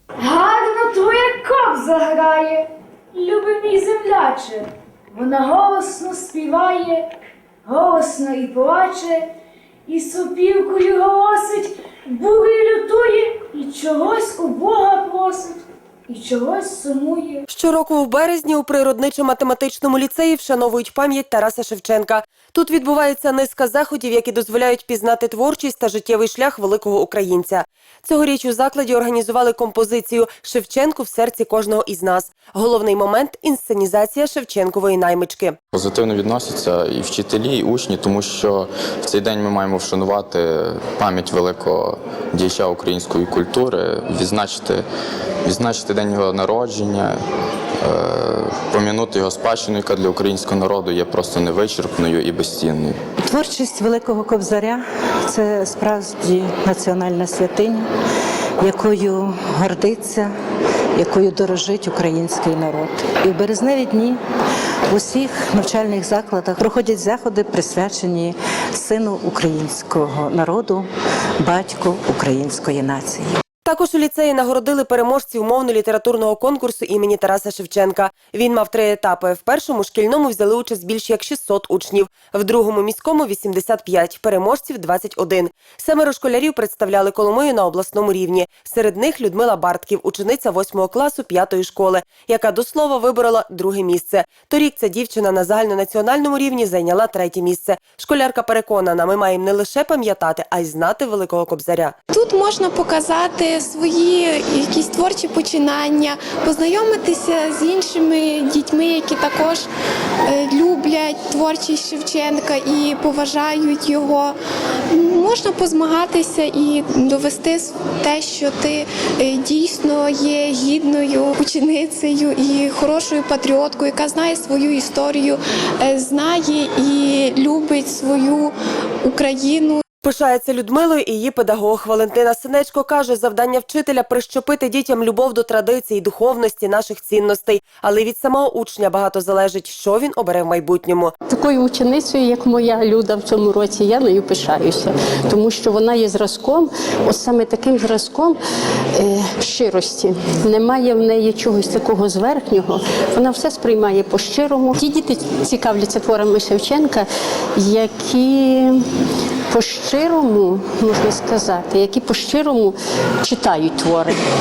Гарно твоя коп заграє, любий мій земляче. Вона голосно співає, голосно і плаче, і сопілкою голосить, бугою лютує, і чогось у Бога просить, і чогось сумує. Щороку в березні у природничо-математичному ліцеї вшановують пам'ять Тараса Шевченка. Тут відбувається низка заходів, які дозволяють пізнати творчість та життєвий шлях великого українця. Цьогоріч у закладі організували композицію Шевченку в серці кожного із нас. Головний момент інсценізація Шевченкової наймички. Позитивно відносяться і вчителі, і учні, тому що в цей день ми маємо вшанувати пам'ять великого діяча української культури, відзначити, відзначити день його народження, е, пом'янути його спадщину, яка для українського народу є просто невичерпною і безцінною. Творчість Великого Кобзаря це справді національна святиня, якою гордиться, якою дорожить український народ. І в березневі дні в усіх навчальних закладах проходять заходи, присвячені сину українського народу, батьку української нації. Також у ліцеї нагородили переможців мовно-літературного конкурсу імені Тараса Шевченка. Він мав три етапи. В першому шкільному взяли участь більш як 600 учнів, в другому міському 85, переможців 21. Семеро школярів представляли Коломию на обласному рівні. Серед них Людмила Бартків, учениця 8 класу 5 школи, яка до слова виборола друге місце. Торік ця дівчина на загальнонаціональному рівні зайняла третє місце. Школярка переконана, ми маємо не лише пам'ятати, а й знати великого кобзаря. Тут можна показати свої якісь творчі починання, познайомитися з іншими дітьми, які також е, люблять творчість Шевченка і поважають його. Можна позмагатися і довести те, що ти е, дійсно є гідною ученицею і хорошою патріоткою, яка знає свою історію, е, знає і любить свою Україну. Пишається Людмилою і її педагог Валентина Синечко каже, завдання вчителя прищепити дітям любов до традицій, духовності, наших цінностей. Але від самого учня багато залежить, що він обере в майбутньому. Такою ученицею, як моя Люда в цьому році, я нею пишаюся, тому що вона є зразком, от саме таким зразком е, щирості. Немає в неї чогось такого зверхнього. Вона все сприймає по-щирому. Ті діти цікавляться творами Шевченка, які по-щирому, можна сказати, які по-щирому читають твори.